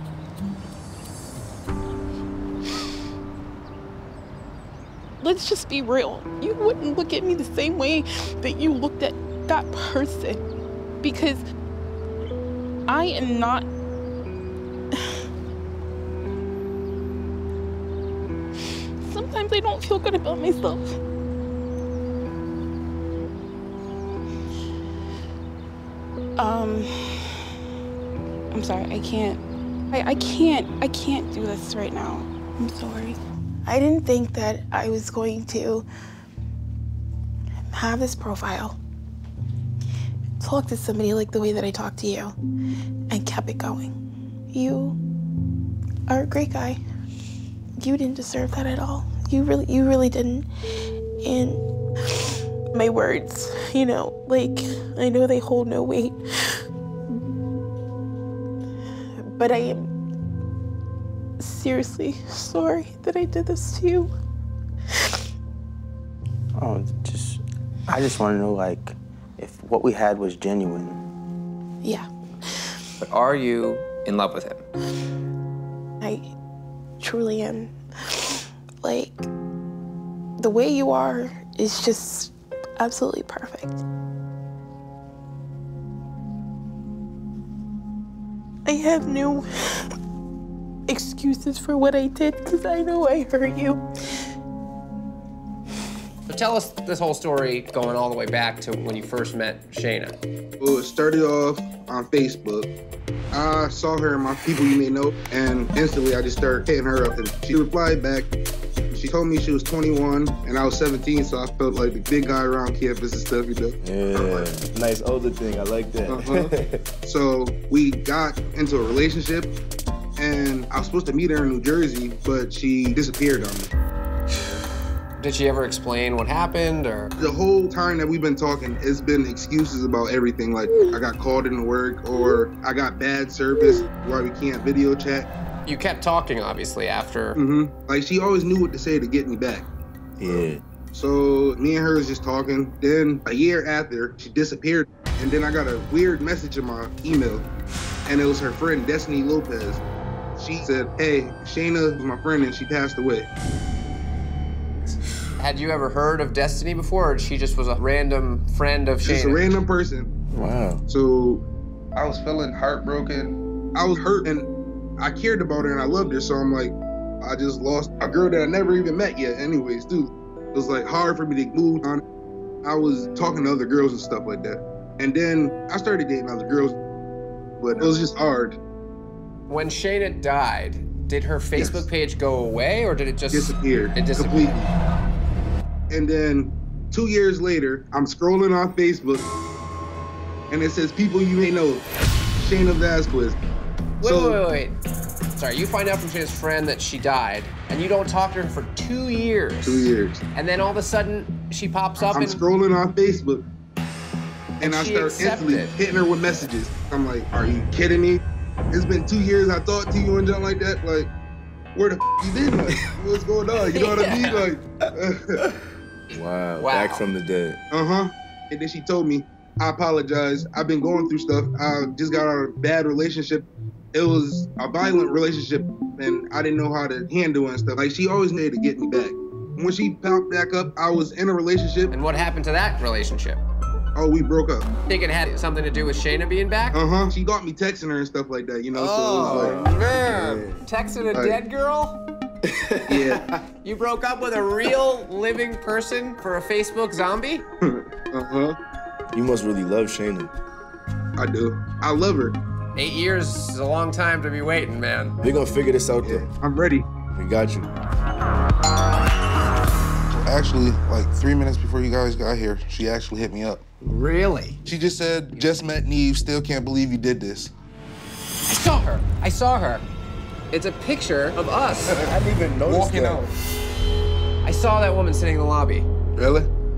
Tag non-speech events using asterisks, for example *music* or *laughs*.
let's just be real. You wouldn't look at me the same way that you looked at that person because I am not. *sighs* Sometimes I don't feel good about myself. Um, I'm sorry, I can't. I, I can't. I can't do this right now. I'm sorry. I didn't think that I was going to have this profile, talk to somebody like the way that I talked to you, and kept it going. You are a great guy. You didn't deserve that at all. You really, you really didn't. And my words, you know, like I know they hold no weight, but I am seriously sorry that I did this to you. Oh, just I just want to know like if what we had was genuine. Yeah, But are you in love with him? I truly am. Like, the way you are is just absolutely perfect. I have no excuses for what I did because I know I hurt you. So tell us this whole story going all the way back to when you first met Shayna. Well, it started off on Facebook. I saw her in my people you may know, and instantly I just started hitting her up, and she replied back. She told me she was 21 and I was 17, so I felt like the big guy around campus and stuff, you know. Yeah, nice older thing. I like that. Uh-huh. so we got into a relationship, and I was supposed to meet her in New Jersey, but she disappeared on me. Did she ever explain what happened or? The whole time that we've been talking, it's been excuses about everything. Like I got called into work, or I got bad service, why we can't video chat. You kept talking, obviously, after. hmm Like she always knew what to say to get me back. Yeah. So me and her was just talking. Then a year after, she disappeared, and then I got a weird message in my email, and it was her friend Destiny Lopez. She said, "Hey, Shayna was my friend, and she passed away." Had you ever heard of Destiny before, or she just was a random friend of Just a random person. Wow. So I was feeling heartbroken. I was hurt and I cared about her and I loved her. So I'm like, I just lost a girl that I never even met yet, anyways, dude. It was like hard for me to move on. I was talking to other girls and stuff like that. And then I started dating other girls, but it was just hard. When Shayna died, did her Facebook page go away, or did it just disappear? It disappeared. Completely. And then two years later, I'm scrolling on Facebook and it says people you may know, Shayna Vasquez. Wait, wait, wait, wait. Sorry, you find out from Shayna's friend that she died, and you don't talk to her for two years. Two years. And then all of a sudden, she pops up I'm and scrolling on Facebook and I she start instantly hitting her with messages. I'm like, are you kidding me? It's been two years I talked to you and something like that. Like, where the f- you been? Like, what's going on? You know what I mean? *laughs* Like, Wow. *laughs* Wow. Back from the dead. uh huh. And then she told me, I apologize. I've been going through stuff. I just got out of a bad relationship. It was a violent relationship, and I didn't know how to handle it and stuff. Like she always needed to get me back. When she popped back up, I was in a relationship. And what happened to that relationship? Oh, we broke up. I Think it had something to do with Shayna being back? Uh huh. She got me texting her and stuff like that, you know. so it Oh was like, man, texting a Like- dead girl? *laughs* yeah. You broke up with a real living person for a Facebook zombie? *laughs* uh huh. You must really love Shayna. I do. I love her. Eight years is a long time to be waiting, man. We're gonna figure this out though. I'm ready. We got you. Actually, like three minutes before you guys got here, she actually hit me up. Really? She just said, just met Nev, still can't believe you did this. I saw her. I saw her. It's a picture of us. *laughs* I didn't even notice Walking that. out. I saw that woman sitting in the lobby. Really?